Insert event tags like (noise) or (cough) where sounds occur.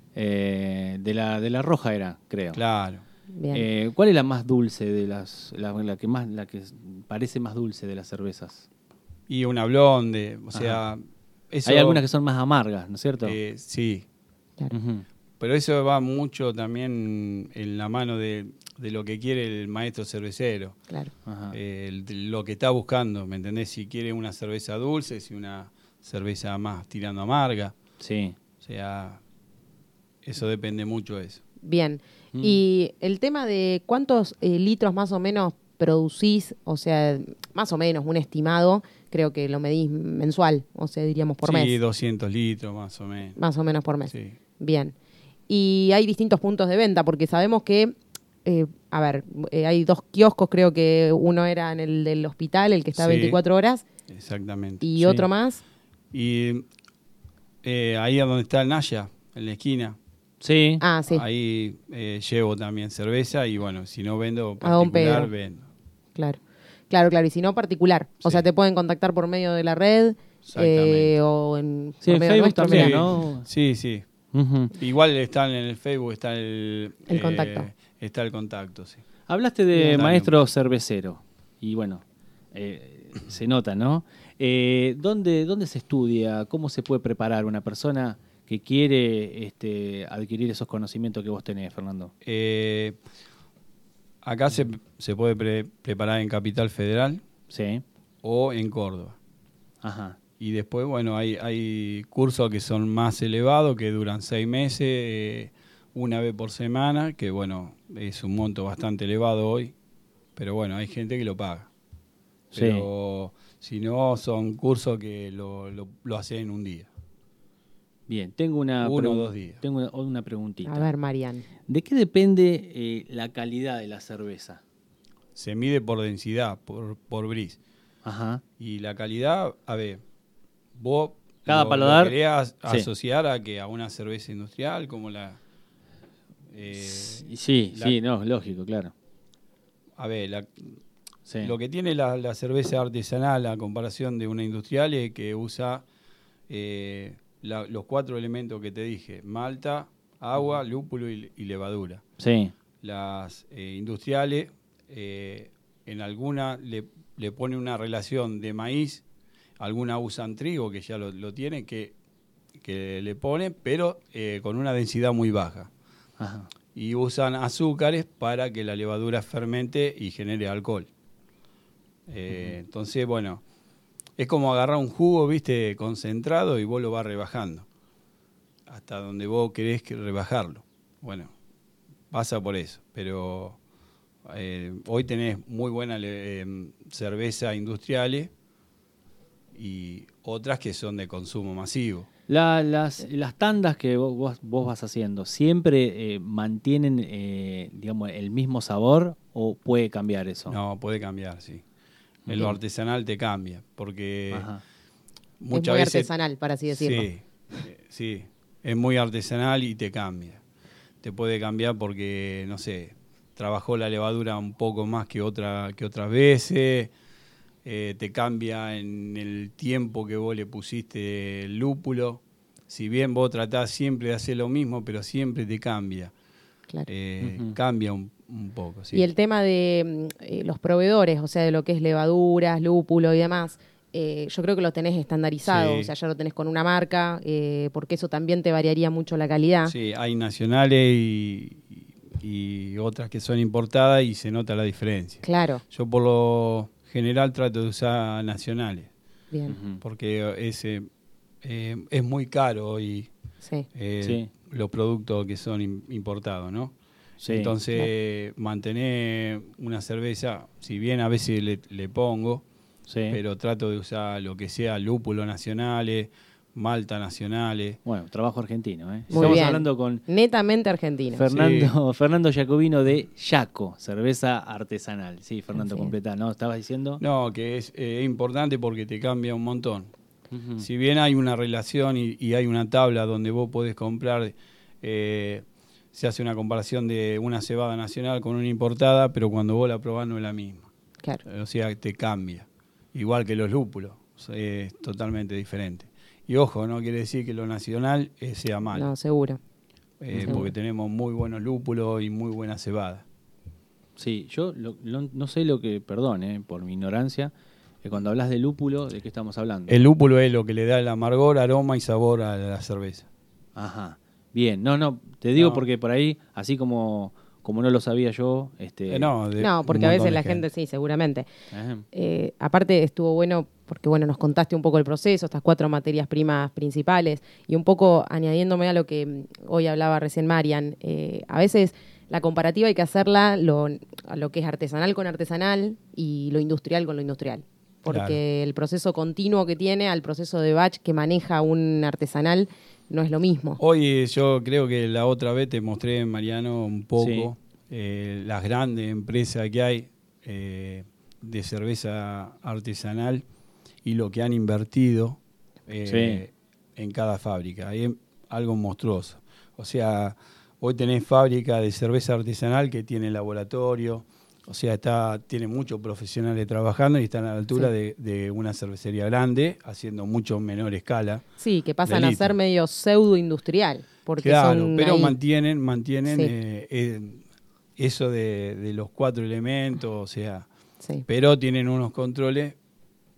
Eh, de, la, de la roja era, creo. Claro. Bien. Eh, ¿Cuál es la más dulce de las, la, la que más, la que parece más dulce de las cervezas? Y una blonde. O sea, eso. Hay algunas que son más amargas, ¿no es cierto? eh, sí. mm. Claro. Ujú. Pero eso va mucho también en la mano de, de lo que quiere el maestro cervecero. claro. Ajá. eh, el- lo que está buscando, ¿me entendés? Si quiere una cerveza dulce, si una cerveza más tirando amarga. Sí. O sea, eso depende mucho de eso. Bien. Mm. Y el tema de cuántos eh, litros más o menos producís, o sea, más o menos un estimado, creo que lo medís mensual, o sea, diríamos por sí, mes. 200 litros más o menos. Más o menos por mes. Sí. Bien. Y hay distintos puntos de venta, porque sabemos que, eh, a ver, eh, hay dos kioscos, creo que uno era en el del hospital, el que está Sí. 24 horas, Exactamente. y Sí. otro más. Y eh, ahí es donde está el Naya, en la esquina. Sí. Ah, sí, Ahí eh, llevo también cerveza y bueno, si no vendo A Don particular, Pedro. vendo. claro. Claro, claro, y si no, particular. O Sí. sea, te pueden contactar por medio de la red Exactamente. eh, o en, Sí, por en medio Facebook nuestro, también, mirá. ¿no? Sí, sí. Ujú. Igual está en el Facebook, está el, eh, El contacto. Está el contacto, sí. Hablaste de Bien. maestro cervecero y bueno, eh, se nota, ¿no? Eh, ¿dónde, ¿Dónde se estudia? ¿Cómo se puede preparar una persona que quiere este, adquirir esos conocimientos que vos tenés, Fernando? Eh, acá se, se puede pre- preparar en Capital Federal Sí, o en Córdoba. ajá. Y después, bueno, hay, hay cursos que son más elevados, que duran seis meses, eh, una vez por semana, que bueno, es un monto bastante elevado hoy, pero bueno, hay gente que lo paga. Sí. Pero si no, son cursos que lo, lo, lo hacen en un día. Bien, tengo una, Uno o pregun- dos días. Tengo una, una preguntita. A ver, Marian. ¿De qué depende eh, la calidad de la cerveza? Se mide por densidad, por, por bris. Ajá. Y la calidad, a ver, vos Cada paladar, querías sí. asociar a que a una cerveza industrial como la eh, Sí, la- sí, no, lógico, claro. a ver, la- Sí. lo que tiene la, la cerveza artesanal a comparación de una industrial es que usa eh, la- los cuatro elementos que te dije, malta, agua, lúpulo y, y levadura. Sí, Las eh, industriales eh, en alguna le, le pone una relación de maíz, algunas usan trigo que ya lo, lo tienen, que, que le ponen, pero eh, con una densidad muy baja. ajá. Y usan azúcares para que la levadura fermente y genere alcohol. Eh, Entonces, bueno, Es como agarrar un jugo, viste, concentrado y vos lo vas rebajando. Hasta donde vos querés que rebajarlo. Bueno, pasa por eso. Pero eh, hoy tenés muy buenas eh, cervezas industriales y otras que son de consumo masivo. La- las, las tandas que vos, vos- vos vas haciendo, ¿siempre eh, mantienen eh, digamos, el mismo sabor o puede cambiar eso? No, puede cambiar, sí. En Bien. Lo artesanal te cambia, porque Ajá. muchas es muy veces... artesanal, para así decirlo. Sí, eh, sí, es muy artesanal y te cambia. Te puede cambiar porque, no sé, trabajó la levadura un poco más que, otra, que otras veces, eh, te cambia en el tiempo que vos le pusiste el lúpulo. Si bien vos tratás siempre de hacer lo mismo, pero siempre te cambia. Claro. Eh, Ujú. Cambia un, un poco. sí. Y el tema de mm, eh, los proveedores, o sea, de lo que es levaduras, lúpulo y demás, eh, yo creo que lo tenés estandarizado, Sí. o sea, ya lo tenés con una marca, eh, porque eso también te variaría mucho la calidad. Sí, hay nacionales y, y otras que son importadas y se nota la diferencia. Claro, Yo por lo general trato de usar nacionales, bien, Ujú. porque ese eh, es muy caro hoy sí. eh, Sí. los productos que son im- importados, ¿no? Sí. Entonces, mantener una cerveza, si bien a veces le, le pongo, Sí. pero trato de usar lo que sea lúpulo nacionales, malta nacionales. Bueno, trabajo argentino. ¿eh? Muy Estamos bien. hablando con Netamente argentino. Fernando, (laughs) Fernando Jacobino de Yaco, cerveza artesanal. Sí, Fernando, Así es. completá, ¿no? Estabas diciendo. No, que es eh, importante porque te cambia un montón. Ujú. Si bien hay una relación y, y hay una tabla donde vos podés comprar, eh, se hace una comparación de una cebada nacional con una importada, pero cuando vos la probás no es la misma. Claro, O sea, te cambia. Igual que los lúpulos, o sea, es totalmente diferente. Y ojo, no quiere decir que lo nacional eh, sea malo, no, seguro. eh, seguro. porque tenemos muy buenos lúpulos y muy buena cebada. Sí, yo lo- lo- no sé lo que, perdón, ¿eh? por mi ignorancia, que cuando hablas de lúpulo, ¿de qué estamos hablando? El lúpulo es lo que le da el amargor, aroma y sabor a la cerveza. Ajá. Bien, no, no, te digo No. porque por ahí, así como, como no lo sabía yo, este. Eh, no, de No, un porque a veces montón de la gente, sí, seguramente. Ajá. Eh, aparte estuvo bueno porque bueno nos contaste un poco el proceso, estas cuatro materias primas principales y un poco añadiéndome a lo que mm, hoy hablaba recién Marian, eh, a veces la comparativa hay que hacerla lo, a lo que es artesanal con artesanal y lo industrial con lo industrial, porque Claro. el proceso continuo que tiene al proceso de batch que maneja un artesanal no es lo mismo. Hoy eh, yo creo que la otra vez te mostré, Mariano, un poco eh, las grandes empresas que hay eh, de cerveza artesanal y lo que han invertido eh, en cada fábrica. Es algo monstruoso. O sea, hoy tenés fábrica de cerveza artesanal que tiene laboratorio, o sea, está, tiene muchos profesionales trabajando y están a la altura de- de una cervecería grande, haciendo mucho menor escala. Sí, que pasan Delito. a ser medio pseudo industrial, porque Claro, son pero ahí- mantienen, mantienen Sí. eh, eh, eso de, de los cuatro elementos, o sea, sí, pero tienen unos controles